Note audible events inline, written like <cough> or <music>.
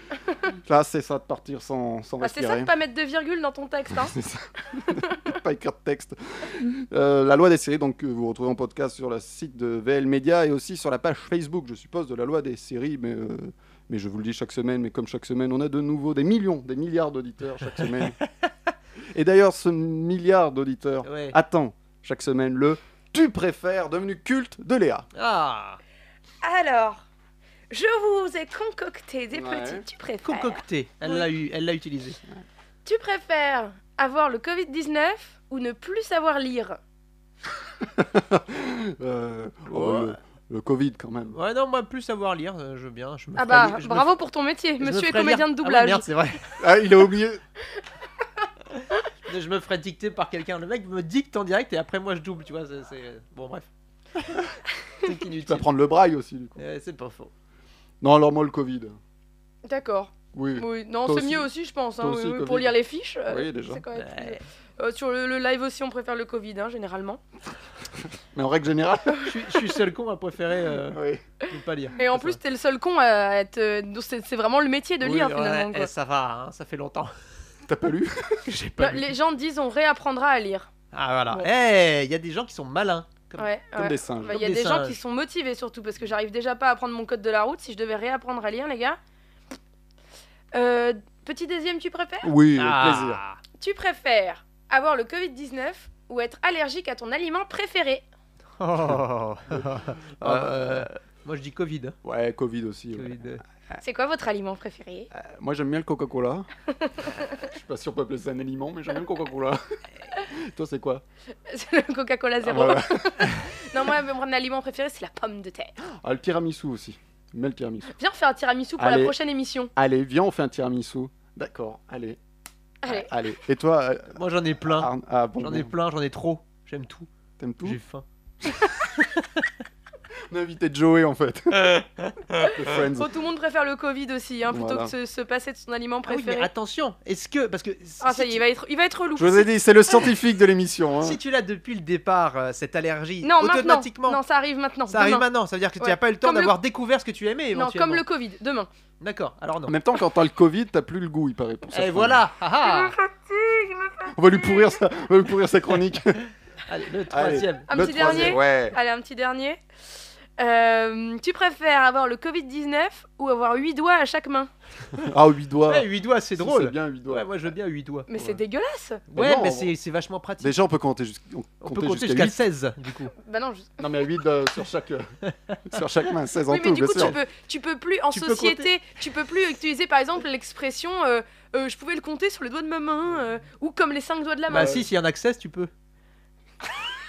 là c'est ça de partir sans, sans Bah, C'est ça respirer. de pas mettre de virgule dans ton texte. <laughs> Hein. C'est ça. <laughs> pas écrire de texte. Euh, la loi des séries, donc que vous retrouvez en podcast sur le site de VL Media et aussi sur la page Facebook, je suppose, de la loi des séries. Mais, euh, mais je vous le dis chaque semaine, mais comme chaque semaine, on a de nouveau des millions, des milliards d'auditeurs chaque semaine. <laughs> et d'ailleurs, ce milliard d'auditeurs Ouais. attend chaque semaine le tu préfères devenu culte de Léa. <laughs> Ah, Alors, je vous ai concocté des Ouais. petits. Tu préfères concocté. Elle l'a eu, elle l'a utilisé. Tu préfères avoir le Covid-19 ou ne plus savoir lire Euh, oh, Ouais. le, le Covid quand même. Ouais, non, moi, plus savoir lire, euh, je veux bien. Je me Ah ferais bah, lire- je me bravo pour ton métier, Je me monsieur est ferais comédien lire- de Ah ouais, doublage. merde, c'est vrai. Ah, il a oublié. Je me ferais dicter par quelqu'un. Le mec me dicte en direct et après moi je double, tu vois. c'est- C'est bon, bref. C'est Tu vas inutile. prendre le braille aussi du coup. Euh, c'est pas faux. Non, alors moi le Covid. D'accord. Oui. Oui, non, Toi c'est aussi. mieux aussi, je pense, hein, Toi oui, aussi, oui, Covid. pour lire les fiches. euh, Oui, déjà. c'est quand même plus- Ouais. Euh, sur le, le live aussi, on préfère le Covid, hein, généralement. <laughs> Mais en règle générale. je, suis, je suis seul con à préférer euh, oui. ne pas lire. Et en Ça plus, va. t'es le seul con à être. euh, donc c'est c'est vraiment le métier de Oui, lire, ouais, finalement. eh, quoi. ça va, hein, ça fait longtemps. <laughs> T'as pas lu J'ai Non, pas lu. les gens disent on réapprendra à lire. Ah voilà. Bon. Eh, il y a des gens qui sont malins. Comme- Ouais, Comme ouais. des singes. Bah, Il y a Comme des des gens singes. qui sont motivés surtout parce que j'arrive déjà pas à prendre mon code de la route. Si je devais réapprendre à lire, les gars. Euh, petit deuxième, tu préfères Oui, avec plaisir. Ah. Tu préfères avoir le Covid-19 ou être allergique à ton aliment préféré <laughs> Oh. Ah, Euh, moi je dis Covid. hein. Ouais, Covid aussi. ouais. Covid, euh. C'est quoi votre aliment préféré Ah. Euh, Moi, j'aime bien le Coca-Cola. <laughs> Je suis pas sûr qu'on peut appeler ça un aliment, mais j'aime bien le Coca-Cola. <laughs> Toi, c'est quoi <laughs> C'est le Coca-Cola ah, zéro. voilà. <laughs> Non, moi, mon aliment préféré, c'est la pomme de terre. Ah, le tiramisu aussi. Mais le tiramisu. Viens, on fait un tiramisu pour la Allez. prochaine émission. Allez, viens, on fait un tiramisu. D'accord, allez. Allez. Allez. Et toi, euh, Moi j'en ai plein. Arne- ah, bon, J'en ai plein, j'en ai trop. J'aime tout. T'aimes tout J'ai faim. On a invité Joey, <laughs> en fait. <laughs> The Friends. Bon, tout le monde préfère le Covid aussi, hein, plutôt Voilà. que se, se passer de son aliment Ah oui, mais préféré. Ah, attention. Est-ce que parce que ça si y est, tu- il va être, il va être relou. Je vous ai dit, c'est le scientifique de l'émission. hein. Si tu l'as depuis le départ, euh, cette allergie, <laughs> Non, maintenant. automatiquement, Non, ça arrive maintenant. ça arrive demain. maintenant. Ça veut dire que tu Ouais. n'as pas eu le temps Comme le- d'avoir découvert ce que tu aimais Non, éventuellement. comme le Covid, demain. D'accord, alors non. En même temps, quand t'as le Covid, t'as plus le goût, il paraît. Pour Et certains. voilà <laughs> ah, ah. On va lui pourrir sa, on va lui pourrir <laughs> sa chronique. Allez, le troisième. Un Le petit Ah, troisième, dernier Ouais. Allez, un petit dernier. Euh, tu préfères avoir le Covid-19 ou avoir 8 doigts à chaque main Ah, huit doigts. Ouais, 8 doigts, c'est Si, drôle. C'est bien, huit doigts. Ouais, moi je veux bien 8 doigts. Mais c'est Ouais. dégueulasse Mais Ouais, non, mais on- c'est c'est vachement pratique. Déjà, on peut compter, jusqu'- on On compter peut compter jusqu'à jusqu'à 8. 16 du coup. Bah non, je- <laughs> Non, mais 8 sur, <laughs> chaque, euh, <laughs> sur chaque main, 16 en Oui, mais tout, du bien coup, sûr. tu peux, tu peux plus, en Tu peux société, tu peux plus utiliser par exemple l'expression euh, euh, je pouvais le compter sur le doigt de ma main euh, ou comme les 5 doigts de la main. Bah si, s'il y a un access, tu peux.